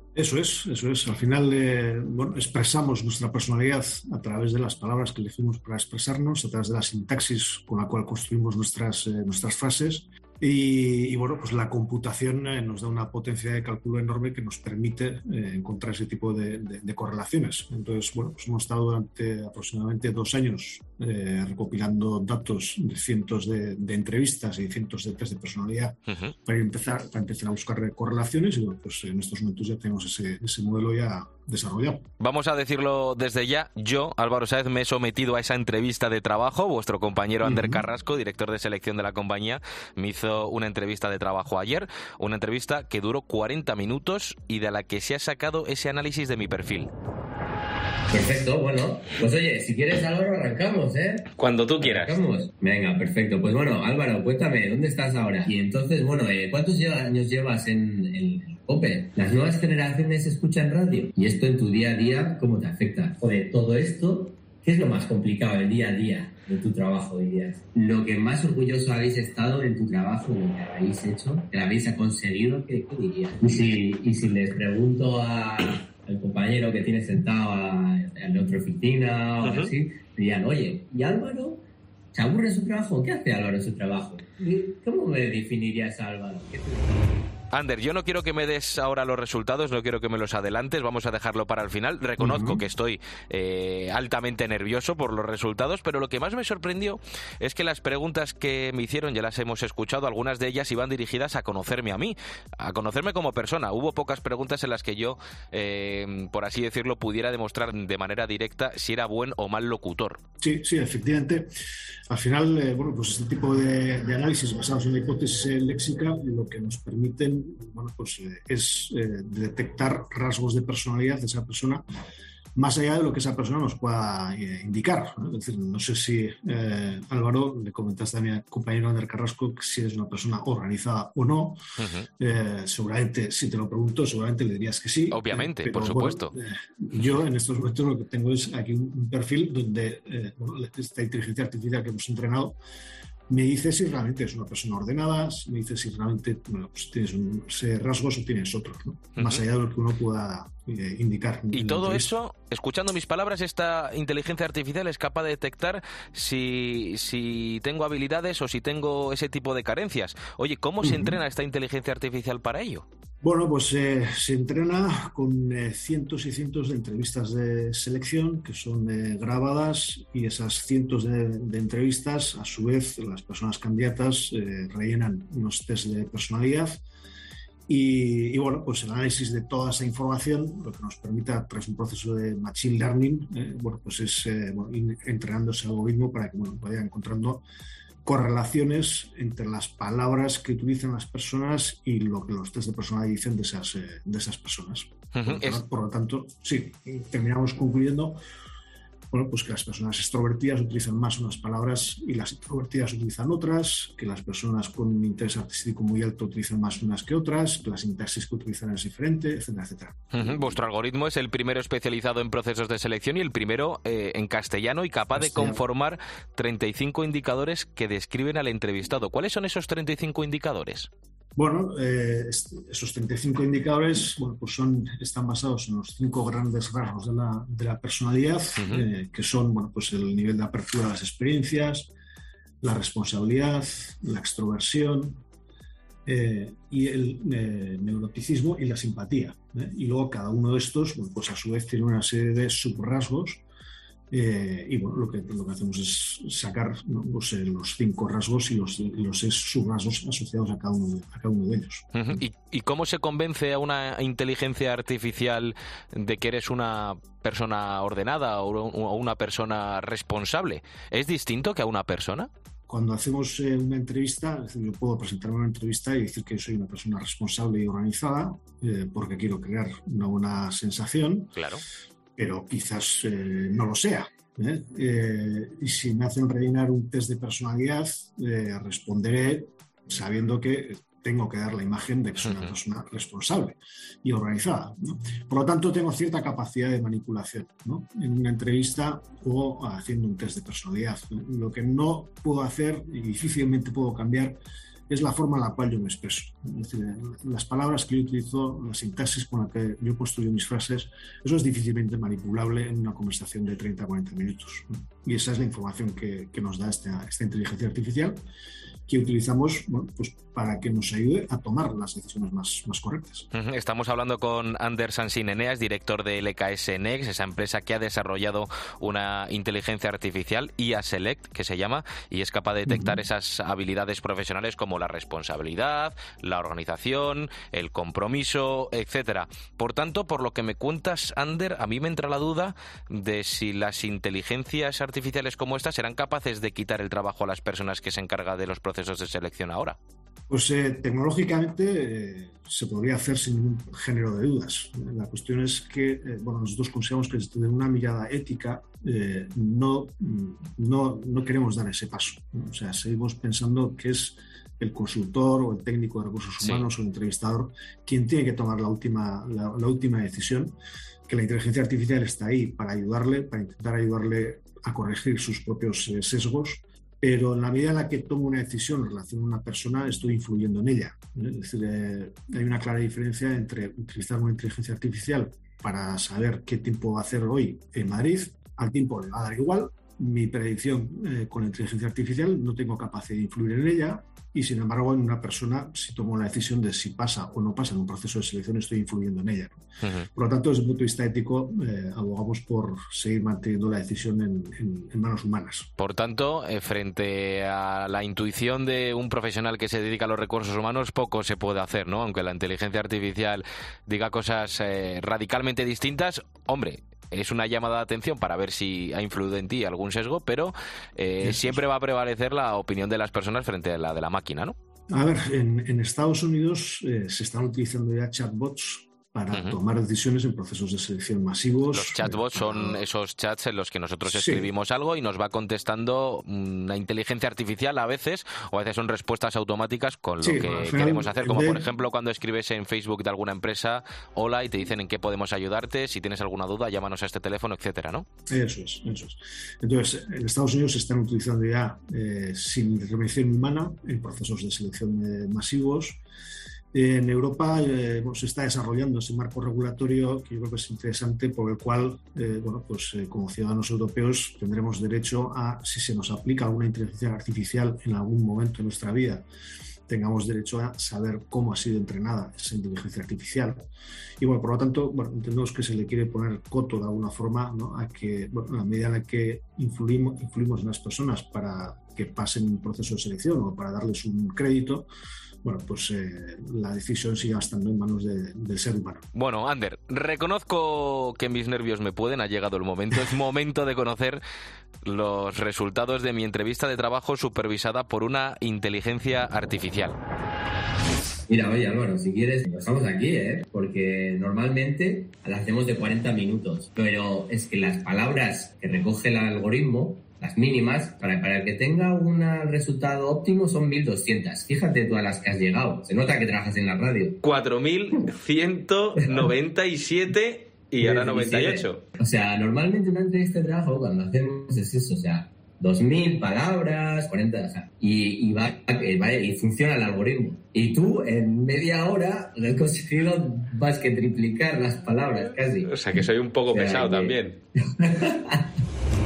Eso es, eso es. Al final, eh, bueno, expresamos nuestra personalidad a través de las palabras que elegimos para expresarnos, a través de la sintaxis con la cual construimos nuestras, eh, nuestras frases. Y, y, bueno, pues la computación eh, nos da una potencia de cálculo enorme que nos permite eh, encontrar ese tipo de, de- de correlaciones. Entonces, bueno, pues hemos estado durante aproximadamente dos años eh, recopilando datos de cientos de, de entrevistas y cientos de test de personalidad para empezar, para empezar a buscar correlaciones y bueno, pues en estos momentos ya tenemos ese, ese modelo ya desarrollado. Vamos a decirlo desde ya, yo, Álvaro Sáez, me he sometido a esa entrevista de trabajo. Vuestro compañero Ander. Carrasco, director de selección de la compañía, me hizo una entrevista de trabajo ayer, una entrevista que duró 40 minutos y de la que se ha sacado ese análisis de mi perfil. Perfecto, bueno. Pues oye, si quieres Álvaro, arrancamos, ¿eh? Cuando tú quieras. Arrancamos. Venga, perfecto. Pues bueno, Álvaro, cuéntame, ¿dónde estás ahora? Y entonces, bueno, eh, ¿cuántos años llevas en el COPE? Las nuevas generaciones escuchan radio. ¿Y esto en tu día a día cómo te afecta? Joder, todo esto, ¿qué es lo más complicado el día a día de tu trabajo, dirías? Lo que más orgulloso habéis estado en tu trabajo, lo que habéis hecho, que lo habéis conseguido, ¿qué, qué dirías? Y si, y si les pregunto a al compañero que tiene sentado la otra oficina o Ujú. así, dirían, oye, ¿y Álvaro? ¿Se aburre su trabajo? ¿Qué hace Álvaro en su trabajo? ¿Cómo me definirías a Álvaro? ¿Qué te- Ander, yo no quiero que me des ahora los resultados, no quiero que me los adelantes, vamos a dejarlo para el final. Reconozco que estoy eh, altamente nervioso por los resultados, pero lo que más me sorprendió es que las preguntas que me hicieron, ya las hemos escuchado, algunas de ellas iban dirigidas a conocerme a mí, a conocerme como persona. Hubo pocas preguntas en las que yo, eh, por así decirlo, pudiera demostrar de manera directa si era buen o mal locutor. Sí, sí, efectivamente. Al final, eh, bueno, pues este tipo de, de análisis basados en la hipótesis léxica lo que nos permiten, bueno, pues eh, es eh, detectar rasgos de personalidad de esa persona más allá de lo que esa persona nos pueda eh, indicar. ¿no? Es decir, no sé si eh, Álvaro le comentaste a mi compañero Ander Carrasco que si eres una persona organizada o no. Eh, seguramente, si te lo pregunto, seguramente le dirías que sí. Obviamente, Eh, por pero, supuesto. bueno, yo en estos momentos lo que tengo es aquí un perfil donde bueno, esta inteligencia artificial que hemos entrenado me dice si realmente es una persona ordenada, me dice si realmente bueno, pues tienes eh, rasgos o tienes otros, ¿no? más allá de lo que uno pueda eh, indicar. Y todo eso, escuchando mis palabras, esta inteligencia artificial es capaz de detectar si, si tengo habilidades o si tengo ese tipo de carencias. Oye, ¿cómo se entrena esta inteligencia artificial para ello? Bueno, pues eh, se entrena con eh, cientos y cientos de entrevistas de selección que son eh, grabadas y esas cientos de, entrevistas, a su vez, las personas candidatas rellenan unos test de personalidad y, y, bueno, pues el análisis de toda esa información lo que nos permite, tras un proceso de machine learning, bueno, pues es bueno, ir algoritmo para que bueno, vaya encontrando correlaciones entre las palabras que utilizan las personas y lo que los test de personalidad dicen de esas, eh, de esas personas. Por, lo tanto, sí, terminamos concluyendo bueno, pues que las personas extrovertidas utilizan más unas palabras y las introvertidas utilizan otras, que las personas con un interés artístico muy alto utilizan más unas que otras, que la sintaxis que utilizan es diferente, etcétera, etcétera. Vuestro algoritmo es el primero especializado en procesos de selección y el primero eh, en castellano y capaz de conformar 35 indicadores que describen al entrevistado. ¿Cuáles son esos 35 indicadores? Bueno, eh, esos 35 indicadores bueno, pues son, están basados en los cinco grandes rasgos de la, de la personalidad, eh, que son bueno, pues el nivel de apertura a las experiencias, la responsabilidad, la extroversión eh, y el eh, neuroticismo y la simpatía. Y luego cada uno de estos, bueno, pues a su vez tiene una serie de subrasgos eh, y bueno, lo que, lo que hacemos es sacar ¿no? pues, eh, los cinco rasgos y los, los seis subrasgos asociados a cada uno de, a cada uno de ellos. Ujú. ¿Y, y cómo se convence a una inteligencia artificial de que eres una persona ordenada o o una persona responsable? ¿Es distinto que a una persona? Cuando hacemos eh, una entrevista, es decir, yo puedo presentarme una entrevista y decir que soy una persona responsable y organizada eh, porque quiero crear una buena sensación, Claro. Pero quizás eh, no lo sea. ¿eh? Eh, y si me hacen rellenar un test de personalidad, responderé sabiendo que tengo que dar la imagen de que soy una persona responsable y organizada. ¿no? Por lo tanto, tengo cierta capacidad de manipulación ¿no? en una entrevista o haciendo un test de personalidad. Lo que no puedo hacer y difícilmente puedo cambiar es la forma en la cual yo me expreso. Las palabras que yo utilizo, la sintaxis con la que yo construyo mis frases, eso es difícilmente manipulable en una conversación de 30 a 40 minutos. Y esa es la información que, que nos da esta, esta inteligencia artificial que utilizamos bueno, pues para que nos ayude a tomar las decisiones más, más correctas. Estamos hablando con Anders Sansin Eneas, director de LKS Next, esa empresa que ha desarrollado una inteligencia artificial, IA Select, que se llama, y es capaz de detectar uh -huh. esas habilidades profesionales como la responsabilidad, la organización, el compromiso, etcétera. Por tanto, por lo que me cuentas, Ander, a mí me entra la duda de si las inteligencias artificiales como esta serán capaces de quitar el trabajo a las personas que se encargan de los procesos de selección ahora. Pues eh, tecnológicamente eh, se podría hacer sin ningún género de dudas. La cuestión es que, eh, bueno, nosotros consideramos que desde una mirada ética no, no, no, queremos dar ese paso. O sea, seguimos pensando que es el consultor o el técnico de recursos humanos sí. o el entrevistador quien tiene que tomar la última, la, la última decisión, que la inteligencia artificial está ahí para ayudarle, para intentar ayudarle a corregir sus propios sesgos pero en la medida en la que tomo una decisión en relación a una persona, estoy influyendo en ella. Es decir, eh, hay una clara diferencia entre utilizar una inteligencia artificial para saber qué tiempo va a hacer hoy en Madrid, al tiempo le va a dar igual. Mi predicción eh, con la inteligencia artificial no tengo capacidad de influir en ella y sin embargo en una persona si tomo la decisión de si pasa o no pasa en un proceso de selección estoy influyendo en ella. ¿no? Uh -huh. Por lo tanto, desde el punto de vista ético, eh, abogamos por seguir manteniendo la decisión en, en, en manos humanas. Por tanto, eh, frente a la intuición de un profesional que se dedica a los recursos humanos, poco se puede hacer, ¿no? Aunque la inteligencia artificial diga cosas eh, radicalmente distintas, hombre, es una llamada de atención para ver si ha influido en ti algún sesgo, pero eh, siempre va a prevalecer la opinión de las personas frente a la de la máquina, ¿no? A ver, en, en Estados Unidos eh, se están utilizando ya chatbots para uh -huh. tomar decisiones en procesos de selección masivos. Los chatbots son esos chats en los que nosotros escribimos algo y nos va contestando una inteligencia artificial a veces, o a veces son respuestas automáticas con lo sí, que final, queremos hacer. Como de... por ejemplo cuando escribes en Facebook de alguna empresa, hola, y te dicen en qué podemos ayudarte, si tienes alguna duda, llámanos a este teléfono, etcétera, ¿no? Eso es, eso es. Entonces, en Estados Unidos se están utilizando ya eh, sin intervención humana en procesos de selección eh, masivos. En Europa eh, bueno, se está desarrollando ese marco regulatorio que yo creo que es interesante, por el cual, eh, bueno, pues eh, como ciudadanos europeos tendremos derecho a, si se nos aplica alguna inteligencia artificial en algún momento de nuestra vida, tengamos derecho a saber cómo ha sido entrenada esa inteligencia artificial. Y bueno, por lo tanto, bueno, entendemos que se le quiere poner coto de alguna forma ¿no? a que, bueno, a la medida en la que influimos, influimos en las personas para que pasen un proceso de selección o para darles un crédito, bueno, pues eh, la decisión sigue estando en manos de, del ser humano. Bueno, Ander, reconozco que mis nervios me pueden, ha llegado el momento, es momento de conocer los resultados de mi entrevista de trabajo supervisada por una inteligencia artificial. Mira, oye Álvaro, si quieres, estamos aquí, ¿eh? Porque normalmente la hacemos de 40 minutos, pero es que las palabras que recoge el algoritmo las mínimas, para, para que tenga un resultado óptimo son 1200. Fíjate todas las que has llegado. Se nota que trabajas en la radio. 4197 y ahora 98. O sea, normalmente entrevista de trabajo cuando hacemos es eso, o sea, 2000 palabras, 40, o sea, y, y, va, va, y funciona el algoritmo. Y tú en media hora has conseguido más que triplicar las palabras casi. O sea, que soy un poco o sea, pesado que... también.